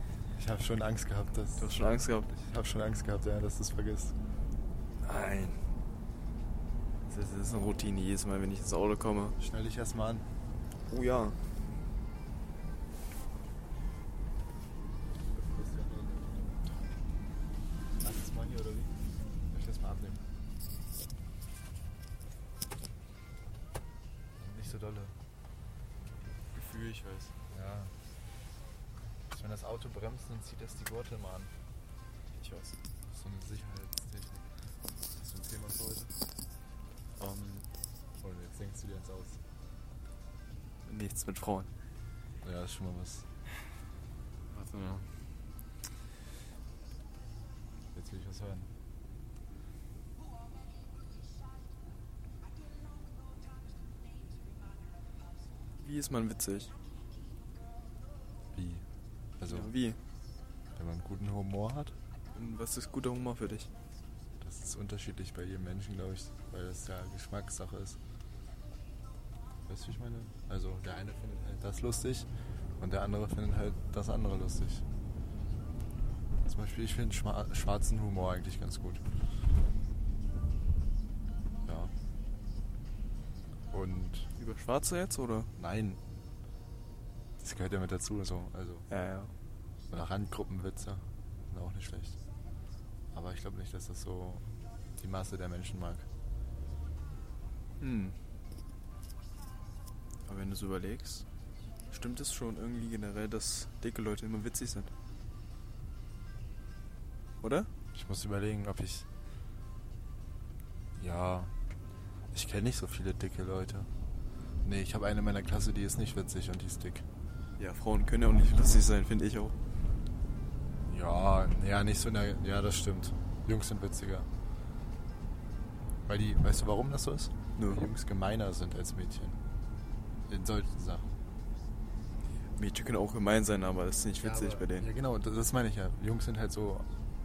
Ich habe schon Angst gehabt, dass. Du hast schon Angst gehabt. Ich habe schon Angst gehabt, ja, dass du es vergisst. Nein. Das ist eine Routine jedes Mal, wenn ich ins Auto komme. Schnall dich erstmal an. Oh ja. Lass es mal hier, oder wie? Soll ich das mal abnehmen? Nicht so dolle. Gefühl, ich weiß. Ja. Also Wenn das Auto bremst, dann zieht das die Gurte immer an. Ich weiß. So eine Sicherheitstechnik. Das ist ein Thema für heute. Ähm, Und jetzt denkst du dir jetzt aus. nichts mit Frauen. Ja, ist schon mal was. Warte mal. Jetzt will ich was hören. Wie ist man witzig? Wie? Also, Ja, wie? wenn man guten Humor hat, Und was ist guter Humor für dich? das ist unterschiedlich bei jedem Menschen, glaube ich, weil das ja Geschmackssache ist. Weißt du, wie ich meine? Also, der eine findet halt das lustig und der andere findet halt das andere lustig. Zum Beispiel, ich finde schma- schwarzen Humor eigentlich ganz gut. Ja. Und Über Schwarze jetzt oder? nein. Das gehört ja mit dazu, so. Also. Ja, ja. Oder Randgruppenwitze sind auch nicht schlecht. Aber ich glaube nicht, dass das so die Masse der Menschen mag. Hm. Aber wenn du es überlegst, stimmt es schon irgendwie generell, dass dicke Leute immer witzig sind. Oder? Ich muss überlegen, ob ich. Ja. Ich kenne nicht so viele dicke Leute. Nee, ich habe eine in meiner Klasse, die ist nicht witzig und die ist dick. Ja, Frauen können ja auch nicht lustig sein, finde ich auch. Ja, ja, nicht so in der. Ja, das stimmt. Jungs sind witziger. Weil die. Weißt du, warum das so ist? Nö. Weil Jungs gemeiner sind als Mädchen. In solchen Sachen. Mädchen können auch gemein sein, aber das ist nicht witzig ja, aber- bei denen. Ja, genau, das, das meine ich ja. Jungs sind halt so